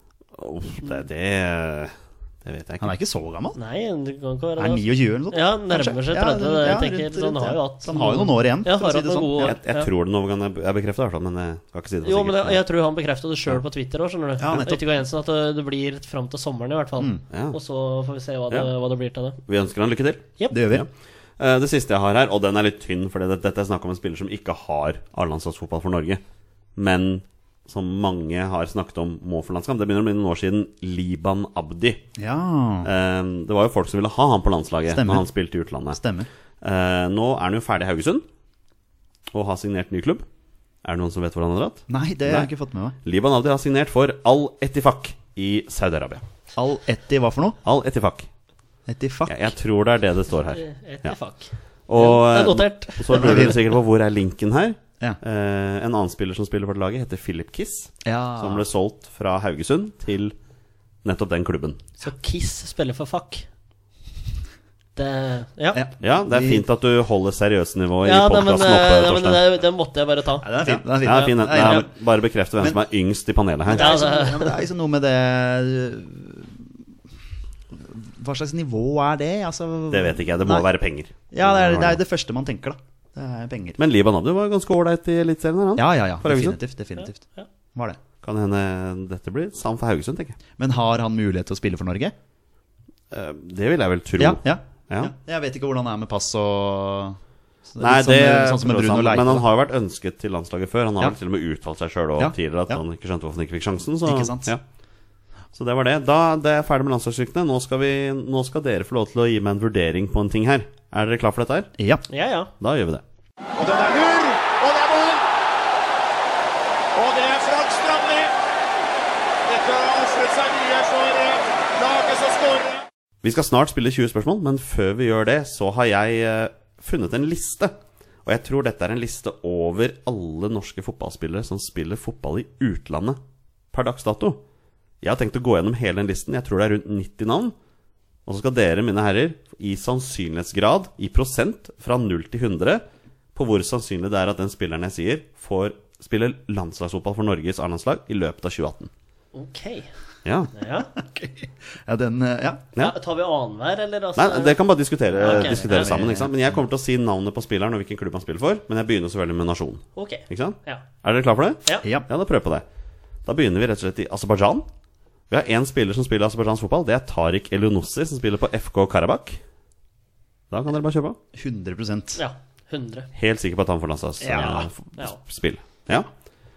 Uff, det, det, det vet jeg Han ikke. er ikke så gammel. Nei, det kan ikke Er være han det. 29 eller noe sånt? Ja, nærmer seg 30. Kanskje. det, Ja, jeg tenker, så rundt- han rundt, har ja. jo hatt Så han har jo noen år igjen, Ja, for å har si hatt noen det sånn. gode år. Jeg, jeg ja. tror den overgangen er, er bekreftet i hvert fall, men jeg skal ikke si det Jo, men sikkert. jeg, jeg tror han bekrefta det sjøl på Twitter òg, skjønner du. Ja, nettopp. Yttergård Jensen, at det, det blir fram til sommeren i hvert fall. Ja. Og så får vi se hva det, Ja. hva det blir til det. Vi ønsker han lykke til. Det gjør vi. Ja. Eh, Det siste jeg har her, og den er litt tynn, for dette er snakk om en spiller som ikke har A-landslagsfotball for Norge, men som mange har snakket om må for landskamp. Det begynner å bli noen år siden Liban Abdi. Ja, Eh, Det var jo folk som ville ha han på landslaget Stemmer. når han spilte i utlandet. stemmer. Eh, Nå er han jo ferdig i Haugesund og har signert ny klubb. Er det noen som vet hvor han har dratt? Nei, det har Nei. jeg ikke fått med meg. Liban Abdi har signert for Al-Etifak i Saudi-Arabia. Al-Etti hva for noe? Al-Etifak. Etifak. Jeg, jeg tror det er det det står her. Et Ja. fuck. Og, eh, Det er notert. og så lurer du sikkert på hvor er linken her. Ja. Eh, en annen spiller som spiller for det laget, heter Philip Kiss. Ja. Ah. Som ble solgt fra Haugesund til nettopp den klubben. Så Kiss spiller for fuck. Det Ja. Ja. Ja, det er Vi- fint at du holder seriøsnivået Ja, i nei, men, podkasten eh, oppe, nei, men Torstein. det, det måtte jeg bare ta. Nei, den er fin. Den er fin. Ja, fin. den. Ja, ja. Nei, Bare bekrefte hvem som er yngst i panelet her. Ja, Det er det- liksom- ja, men det er liksom noe med det Hva slags nivå er det? Altså, Det vet ikke jeg. Det må Nei. være penger. Ja, det er, det er det første man tenker, da. Det er penger. Men Liban Abdi var ganske ålreit i Eliteserien. her, han. Ja, ja, ja. For Haugesund. Definitivt. definitivt. Ja, ja. Var det. Kan hende dette blir samt for Haugesund, tenker jeg. Men har han mulighet til å spille for Norge? Eh, Det vil jeg vel tro. Ja, ja. Ja. ja. Jeg vet ikke hvordan det er med pass og Så Nei, litt det sånn, sånn som med tror jeg Bruno sant, Leite. eh, Men han da. har jo vært ønsket til landslaget før. Han har Ja. vel til og med uttalt seg sjøl Ja. tidligere at Ja. han ikke skjønte hvorfor han ikke fikk sjansen. Så, Ikke sant. Ja. så det var det. Da det er jeg ferdig med landslagsryktene. Nå, skal vi- nå skal dere få lov til å gi meg en vurdering på en ting her. Er dere klar for dette her? Ja. ja. ja. Da gjør vi det. Og den er lur! Og det er mål! Og det er Frank Strandli. Dette har ofret seg mye for eh, laget som skårer. Vi skal snart spille 20 spørsmål, men før vi gjør det, så har jeg eh, funnet en liste. Og jeg tror dette er en liste over alle norske fotballspillere som spiller fotball i utlandet per dags dato. Jeg har tenkt å gå gjennom hele den listen. Jeg tror det er rundt 90 navn. Og så skal dere, mine herrer, i sannsynlighetsgrad, i prosent, fra 0 til 100, på hvor sannsynlig det er at den spilleren jeg sier, får spille landslagsfotball for Norges A-landslag i løpet av 2018. Ok. Ja. Ja. ja, den eh, Ja. Ja. Ja, tar vi annenhver, eller? Altså, Nei, nei, dere kan bare diskutere, Ok. diskutere Ja, vi- sammen. ikke sant? Men Jeg kommer til å si navnet på spilleren og hvilken klubb han spiller for. Men jeg begynner selvfølgelig med nasjon. Ok. Ikke sant? Ja. Er dere klar for det? Ja. ja. Ja, da prøver vi på det. Da begynner vi rett og slett i Aserbajdsjan. Vi har én spiller som spiller Aserbajdsjans fotball. Det er Tariq Elionossi, som spiller på FK Karabakh. Da kan dere bare kjøpe. 100 ja. 100. Helt sikker på at han får Ja. Ja. landslagsspill. Ja.